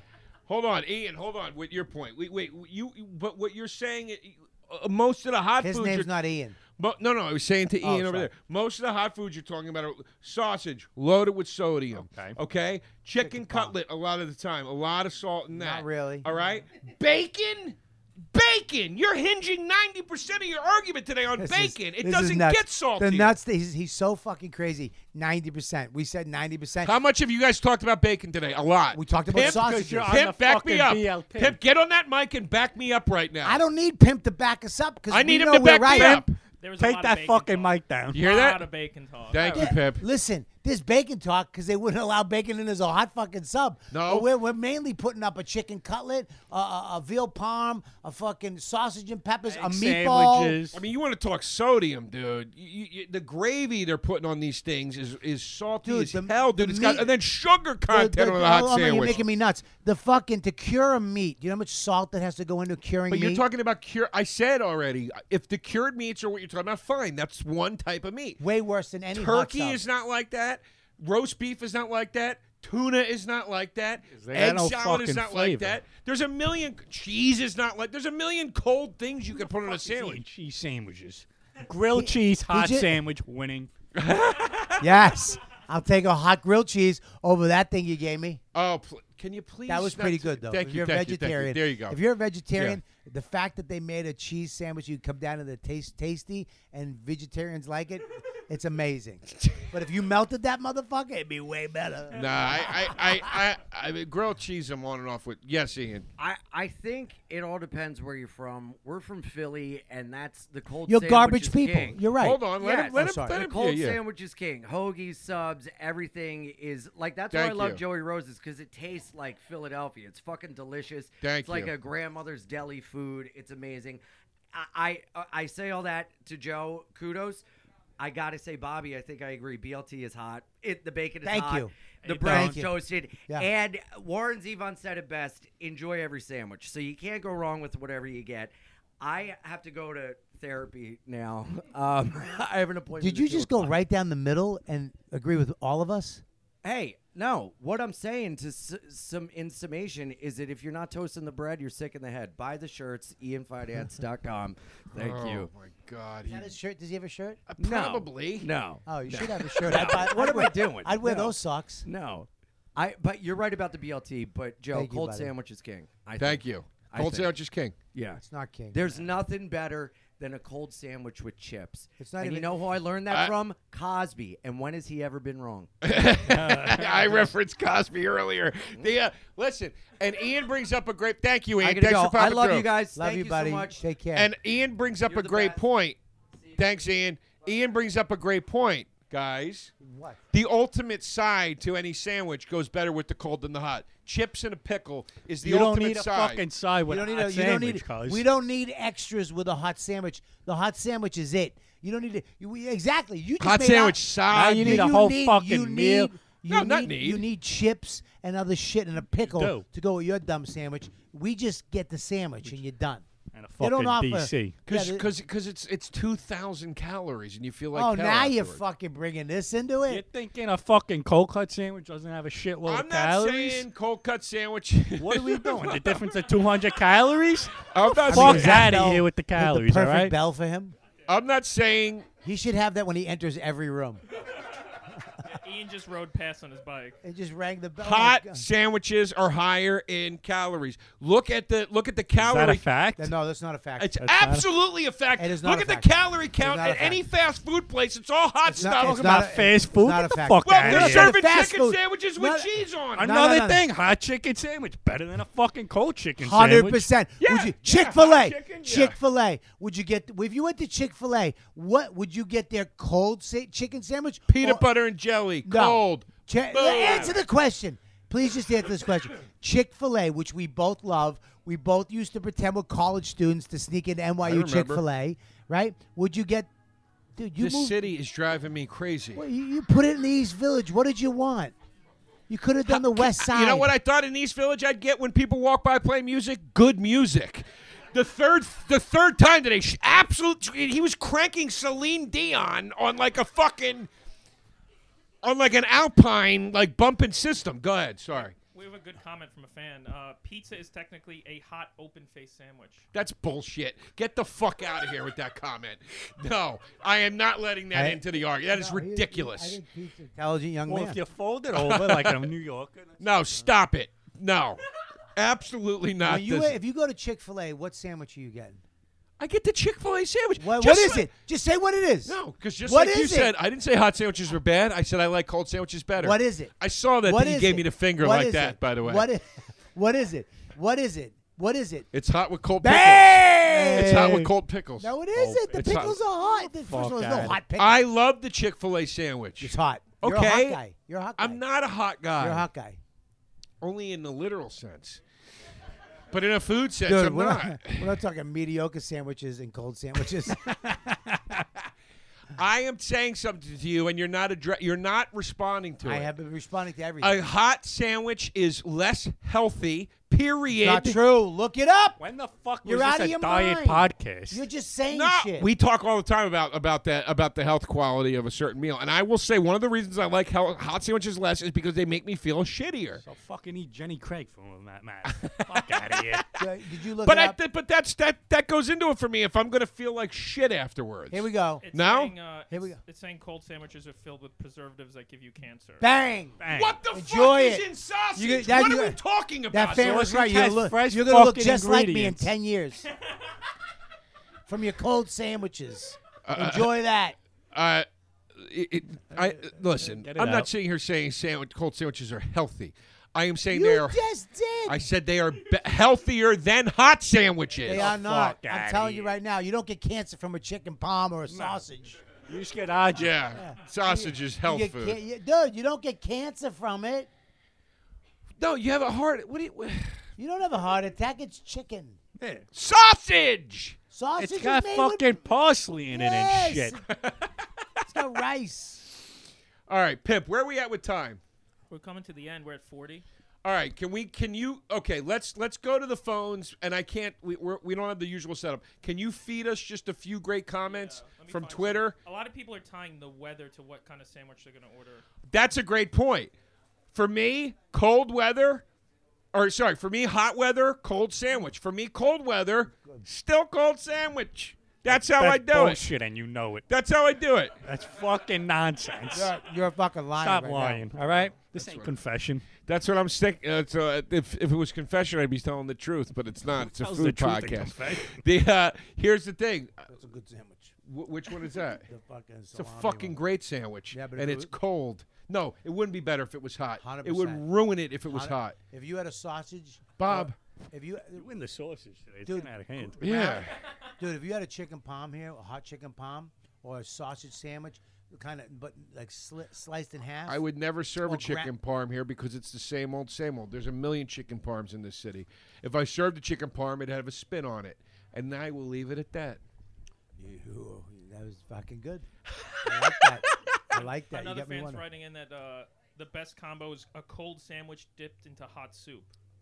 hold on, Ian. Hold on. With your point, wait, wait. You, but what you're saying, uh, most of the hot His foods. name's you're- not Ian. Mo- no, no. I was saying to Ian Oh, over sorry. there. Most of the hot foods you're talking about are sausage loaded with sodium. Okay. Okay. Chicken, cutlet a lot of the time. A lot of salt in that. Not really. All right. Bacon. Bacon. You're hinging ninety percent of your argument today on This is- bacon. this it is doesn't nuts. get salty. The nuts. that He's, he's so fucking crazy. Ninety percent. We said ninety percent. How much have you guys talked about bacon today? A lot. We talked about Pimp, sausages. you're on Pimp, the back me fucking up. BLT. Pimp, get on that mic and back me up right now. I don't need pimp to back us up because I need we him know to we're back me right. up. There was a Take lot of that bacon fucking talk. mic down. You hear A that? lot of bacon talk. Thank you, Yeah, Pimp. Listen, this bacon talk because they wouldn't allow bacon in as a hot fucking sub. No. But we're, we're mainly putting up a chicken cutlet, a, a, a veal parm, a fucking sausage and peppers, a Egg meatball. I mean, you want to talk sodium, dude? You, you, you- the gravy they're putting on these things is is salty Dude, as the- hell, dude. the It's got meat- and then sugar The- content the- on a hot oh, man, sandwich. You're making me nuts. The fucking to cure a meat. You know how much salt that has to go into curing but meat. you're talking about cure. I said already, if the cured meats are what you're talking about, fine. That's one type of meat. way worse than any hot Turkey sub. is not like that. Roast beef is not like that. Tuna is not like that. They got Egg no salad is fucking not like flavor. that. There's a million cheese is not like. There's a million cold things you could put on a Fuck is eating sandwich. Cheese sandwiches. Grilled cheese hot ju- sandwich winning. Yes. I'll take a hot grilled cheese over that thing you gave me. Oh, pl- can you please? That was not pretty t- good, though. Thank if you. you're a thank you, thank vegetarian, You, There you go. If you're a vegetarian, the fact that they made a cheese sandwich, you come down to the taste tasty, and vegetarians like it, it's amazing. but if you melted that motherfucker, it'd be way better. Nah, I, I, I, I, I mean, grilled cheese. I'm on and off with. Yes, Ian. I, I think it all depends where you're from. We're from Philly, and that's the cold. You're sandwich garbage is people. king. You're right. Hold on. Let Yes, him. Let I'm him. sorry. Let The him. cold yeah, yeah. sandwich is king. Hoagies, subs, everything is like that's why I Thank love you. Joey Rose's because it tastes like Philadelphia. It's fucking delicious. Thank it's like you. a grandmother's deli food. It's amazing. I, I I say all that to Joe. Kudos. I gotta say, Bobby, I think I agree. BLT is hot. It the bacon is Thank hot. you. The You bread's don't. toasted. Yeah. And Warren Zevon said it best: enjoy every sandwich. So you can't go wrong with whatever you get. I have to go to therapy now. Um, I have an appointment. Did at you two just go o'clock. right down the middle and agree with all of us? Hey, no. What I'm saying to s- some in summation is that if you're not toasting the bread, you're sick in the head. Buy the shirts, ianfinance.com. Thank oh, you. my God. He, Is that his shirt? Does he have a shirt? Uh, No. probably. No. Oh, you should have a shirt. I'd buy- What I'd am I wear- doing? I'd wear No. those socks. No. I but you're right about the BLT, but Joe, Thank you, cold buddy. sandwich is king. I Thank think. you. I Cold think- sandwich is king. Yeah. It's not king. There's nothing better than a cold sandwich with chips. It's not and you even- know who I learned that I- from? Cosby. And when has he ever been wrong? Uh. I referenced Cosby earlier. The uh, listen, and Ian brings up a great. Thank you, I Ian. gotta Thanks go. for I popping love through. you guys. Love Thank you, buddy. so much. Take care. And Ian brings up You're a the great best. point. Thanks, Ian. Ian brings up a great point, guys. What? The ultimate side to any sandwich goes better with the cold than the hot. Chips and a pickle is the you don't ultimate need side. a fucking side you with don't need hot a, you don't sandwich, need, cuz. We don't need extras with a hot sandwich. The hot sandwich is it. You don't need to. You, we- exactly. You just Hot made sandwich out- side. Now you need a you whole need- fucking you meal. Need, you No, need, not need. You need chips and other shit and a pickle do. to go with your dumb sandwich. We just get the sandwich and you're done. And a They don't fucking offer- DC. Because Yeah, they- it's it's two thousand calories and you feel like oh, hell now you're afterward. fucking bringing this into You're it. thinking a fucking cold cut sandwich doesn't have a shitload I'm of not calories? saying cold cut sandwich. What are we doing? the difference of 200 calories? I'm not, Fuck saying, that out of bell- here with the the calories, all perfect right? bell for him. I'm not saying He should have that when he enters every room. Uh, Ian just rode past on his bike. It just rang Oh the bell. hot Like, uh, sandwiches are higher in calories. Look at the look at the Is that calorie. a fact? No, that's not a fact. It's not a- absolutely a fact. It is not Look a at fact. the calorie It is count at not a fact. any fast food place. It's all hot It's not- stuff. Talking it's about not a- fast food? not Get a the fact. fuck well, outta they're here. serving Fast chicken food. sandwiches with Not- cheese on. no, Another no. thing, hot chicken sandwich better than a fucking cold chicken Hundred sandwich. percent. Yeah, Would you yeah, Chick Fil hot A? chicken, yeah. Chick Fil A. Would you get if you went to Chick Fil A? What would you get their cold sa- chicken sandwich? Peanut or- butter and jelly, No. cold. Chi- Boom. answer the question. Please just answer this question. Chick Fil A, which we both love, we both used to pretend we're college students to sneak into NYU remember. Chick Fil A, right? Would you get? Dude, you This moved. city is driving me crazy. well, you, you put it in the East Village. What did you want? You could have done the West Side. You know what I thought in East Village I'd get when people walk by play music? Good music. The third, the third time today, sh- absolute. He was cranking Celine Dion on like a fucking, on like an Alpine like bumping system. Go ahead. Sorry, We have a good comment from a fan. Uh, pizza is technically a hot open face sandwich. that's bullshit. Get the fuck out of here with that comment. No, I am not letting that I- into the argument. That is No, he- ridiculous. I think he's an intelligent young Well, man. if you fold it over like a New Yorker, no, stop it. No, absolutely not. When you- this- if you go to Chick Fil A, what sandwich are you getting? I get the Chick Fil A sandwich. What, what Just is like- it? Just say what it is. No, because just What like you is it? said, I didn't say hot sandwiches were bad. I said I like cold sandwiches better. What is it? I saw that, What that he is gave it? me the finger What like is that. it? By the way, What is, what is it? What is it? What is it? it's hot with cold Bang! pickles. It's hot with cold pickles. No, it isn't. Oh, the it's hot. pickles are hot. The- First of all, there's no that. hot pickles. I love the Chick Fil A sandwich. it's hot. You're a hot Okay. guy. You're a hot guy. I'm not a hot guy. You're a hot guy. Only in the literal sense. But in a food sense, Dude, I'm we're not. not, we're not talking mediocre sandwiches and cold sandwiches. I am saying something to you, and you're not addre- You're not responding to I it. have been responding to everything. a hot sandwich is less healthy Period. Not true. Look it up. When the fuck You're was out this of a your diet mind. podcast? You're just saying No, shit. we talk all the time about about that about the health quality of a certain meal, and I will say one of the reasons I like hel- hot sandwiches less is because they make me feel shittier. so fucking eat Jenny Craig from that matter. fuck out of here. Uh, Did you look But it I up? th- but that's that that goes into it for me if I'm gonna feel like shit afterwards. Here we go. It's No? Saying, uh, Here we it's- go. It's saying cold sandwiches are filled with preservatives that give you cancer. Bang. Bang. What the fuck Enjoy is it. in sausage? You- that- what you- are we talking about? That fan was it's right. has You're, look, fresh you're gonna look fucking just like me in ingredients. ten years from your cold sandwiches. Enjoy that. uh, it, it, Uh, I listen. Get it I'm out. not sitting here saying sandwich, cold sandwiches are healthy. I am saying they You are. just did. I said they are be- healthier than hot sandwiches. they are not. fuck I'm outta telling you here. right now, you don't get cancer from a chicken palm or a sausage. You just get odd. Yeah, sausage is health You food. get- you- dude, you don't get cancer from it. No, you have a heart. What do you? You don't have a heart attack. It's chicken. Sausage. Sausage It's is got made fucking with, parsley in Yes. it and shit. it's got rice. All right, Pip. Where are we at with time? We're coming to the end. We're at 40. All right, can we? Can you? Okay, let's let's go to the phones. And I can't. We we're, we don't have the usual setup. Can you feed us just a few great comments let me from find Twitter? A lot of people are tying the weather to what kind of sandwich they're going to order. That's a great point. For me, cold weather, or sorry, for me, hot weather, cold sandwich. For me, cold weather, still cold sandwich. That's how I That's do it. bullshit, and you know it. That's how I do it. That's fucking nonsense. You're, you're a fucking liar. Stop right now. lying. All right, this ain't confession. That's what I'm sticking. Uh, so uh, if if it was confession, I'd be telling the truth, but it's not. It's a Tells food the truth in podcast. confession. The uh, here's the thing. That's a good sandwich. W- which one is that? The fucking It's a fucking great sandwich, Yeah, but and if it's it- cold. No, it wouldn't be better if it was hot. It would 100%. ruin it if it was hot. If you had a sausage, Bob. or if you You win the sausage today. It's Dude, getting out of hand. Yeah. Dude, if you had a chicken palm here, a hot chicken palm, or a sausage sandwich, kind of, but like sli- sliced in half. I would never serve Or a gra- chicken parm here because it's the same old, same old. There's a million chicken parms in this city. If I served a chicken parm, it'd have a spin on it. And I will leave it at that. You- that was fucking good. I like that. I like that. you Another got me fan's wondering. writing in that uh, the best combo is a cold sandwich dipped into hot soup.